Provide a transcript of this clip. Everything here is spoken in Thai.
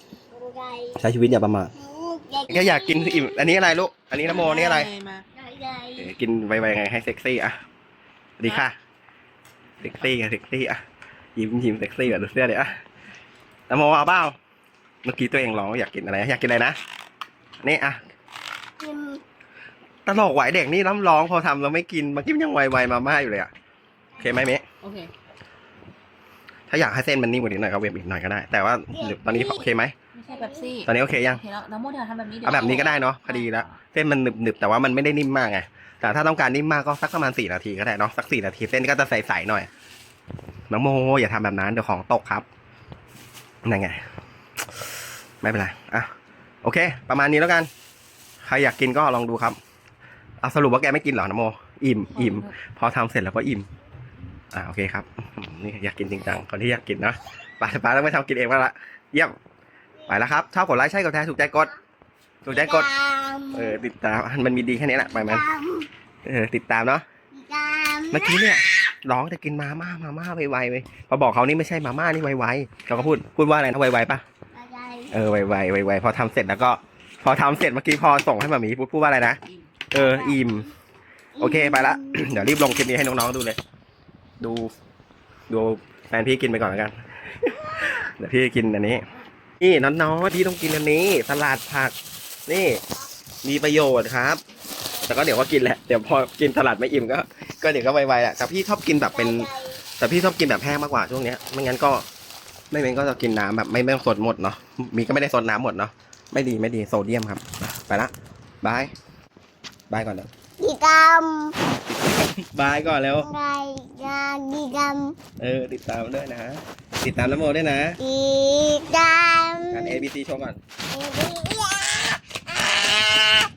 ใหญ่ใช้ชีวิตอย่าประมาทใหญ่ก็อยากกินอิ่มอันนี้อะไรลูกอันนี้นโมนี่อะไรมาใหญ่เออ กินไวๆไงให้เซ็กซี่อะสวัสดีค่ะ เซ็กซี่อะเซ็กซี่อะ ยิ้มยิ้มเซ็กซี่อะดูเสื้อเดี๋ยวอะนโมเอาเปล่าเมื่อกี้ตัวเองร้องว่าอยากกินอะไร อยากกินอะไรนะ นี่อะกินตลกไหวเด็กนี่ร้ำร้องพอทำเราไม่กินเมื่อกี้มันยังไวๆมาม่าอยู่เลยอะ โอเคไหมเมะโอเค ถ้าอยากให้เส้นมันนิ่มกว่านี้หน่อยก็เวฟอีกหน่อยก็ได้ แต่ว่าตอนนี้โอเคไหม ไม่ใช่แบบซี่ตอนนี้โอเคยัง โอเคแล้วน้ำโมเดี๋ยวทำแบบนี้ดี๋ยวเอาแบบนี้ก็ได้เนาะพอดีแล้วเส้นมันหนึบหนึบๆแต่ว่ามันไม่ได้นิ่มมากไงแต่ถ้าต้องการนิ่มมากก็สักประมาณสี่นาทีก็ได้เนาะสักสี่นาทีเส้นก็จะใสๆหน่อยน้องโมอย่าทำแบบนั้นเดี๋ยวของตกครับนั่นไง ไม่เป็นไรอะโอเค ประมาณนี้แล้วกันใครอยากกินก็ลองดูครับเอาสรุปว่าแกไม่กินเหรอน้องโม อิ่มอิ่มพอทำเสร็จแล้วก็อิ่มอ่าโอเคครับอืมนี่อยากกินจริงจังคนที่อยากกินนะป้าป้าต้องไปทำกินเองบ้างละเยี่ยม ไปแล้วครับชอบกดไลค์ใช่กดแชร์ถูกใจกดถูกใจกด เออติดตามมันมีดีแค่นี้แหละไปมันตามเออติดตามเนาะตามเมื่อกี้เนี่ยร้องแต่กินมาม่ามาม่าไวๆไปพอบอกเขานี่ไม่ใช่มาม่านี่ไวๆเขาก็พูดพูดว่าอะไรนะไวๆปะอะไรเออไวๆไวๆพอทำเสร็จแล้วก็ พอทำเสร็จเมื่อกี้พอส่งให้มามีพูดพูดว่าอะไรนะอิ่มเอออิ่มโอเคไปละเดี๋ยวรีบลงคลิปนี้ให้น้องๆดูเลย ดู ดูแฟนพี่กินไปก่อนแล้วกันเดี๋ยวพี่กินอันนี้ นี่น้องๆพี่ต้องกินอันนี้สลัดผัก นี่ มีประโยชน์ครับ แต่ก็เดี๋ยวก็กินแหละเดี๋ยวพอกินสลัดไม่อิ่มก็ ก็เดี๋ยวก็ไวๆอะแต่พี่ชอบกินแบบเป็น แต่พี่ชอบกินแบบแห้งมากกว่าช่วงเนี้ยไม่งั้นก็ไม่งั้นก็จะกินน้ำแบบไม่ไม่ต้องสดหมดเนาะมีก็ไม่ได้สดน้ำหมดเนาะไม่ดีไม่ดีโซเดียมครับ ไปละบายบายก่อนเดี๋ยวดีดบายก่อนแล้วำไงยาดีดเออ ติดตามด้วยนะ ติดตามน้ำโมด้วยนะำดีดำงาน A B C โชว์ก่อน